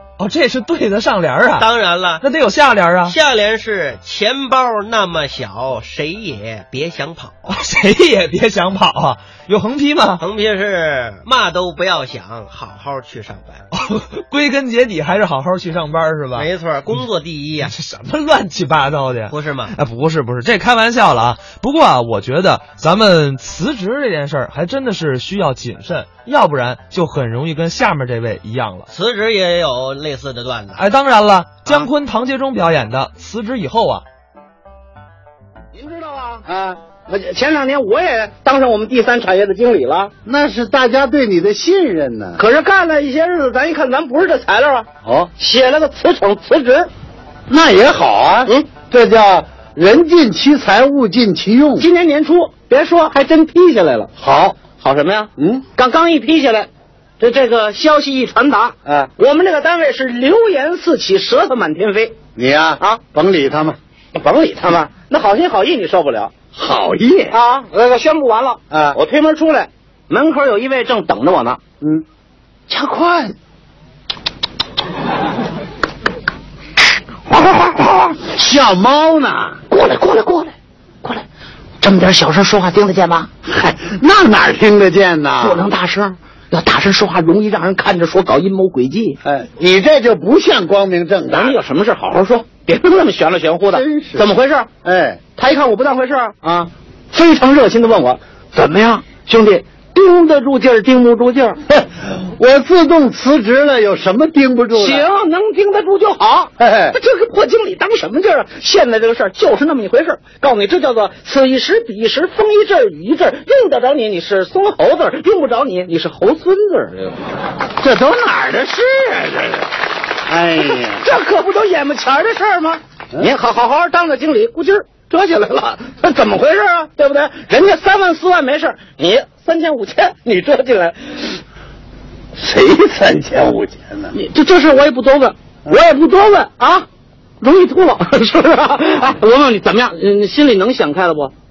哦，这是对得上联儿啊，当然了，那得有下联儿啊。下联是钱包那么小，谁也别想跑。哦 谁也别想跑啊！有横批吗？ 横批是嘛都不要想，好好去上哦班。归根结底还是好好去上班是吧？哎没错，工作第一呀、这什么乱七八糟的呀！不是吗？哎，不是不是，这开玩笑了啊。不过啊，我觉得咱们辞职这件事儿还真的是需要谨慎，要不然就很容易跟下面这位一样了。辞职也有类似的段子。哎，当然了，姜昆、唐杰忠表演的辞职以后啊，您知道啊？啊，我前两年我也当上我们第三产业的经理了，那是大家对你的信任呢。可是干了一些日子，咱一看咱不是这材料啊，哦，写了个辞呈辞职。那也好啊。嗯，这叫人尽其才，物尽其用。今年年初，别说还真批下来了，好，好什么呀？嗯，刚刚一批下来，这这个消息一传达，哎我们这个单位是流言四起，舌头满天飞，你呀啊甭理他们，甭理他们，那好心好意你受不了好意。啊！那个宣布完了，啊我推门出来，门口有一位正等着我呢，嗯，加快。小猫呢？过来，过来，过来，过来！这么点小声说话听得见吗？嗨，那哪儿听得见呢？不能。大声，要大声说话容易让人看着说搞阴谋诡计。哎，你这就不像光明正咱大们。有什么事好好说，别那么玄了玄乎的。真是怎么回事？哎，他一看我不当回事儿啊，非常热心的问我怎么样，兄弟，盯得住劲儿，盯不住劲儿。哼 我自动辞职了，有什么盯不住的？ 哎行，能盯得住就好。嘿嘿这个破经理当什么劲儿啊？现在这个事儿就是那么一回事儿。告诉你，这叫做此一时彼一时，风一阵儿雨一阵儿。用得着你，你是松猴子儿；用不着你，你是猴孙子儿。这都哪儿的事啊？这是，哎呀，嗯这可不都眼巴前儿的事儿吗？您好好好当个经理，咕叽儿折起来了，那怎么回事啊？对不对？人家三万四万没事儿，你三千五千，你折进来，谁三千五千呢？你这这事我也不多嗯问，我也不多问啊，容易秃噜， 是不是啊？哎，我问问你怎么样？嗯，心里能想开了不？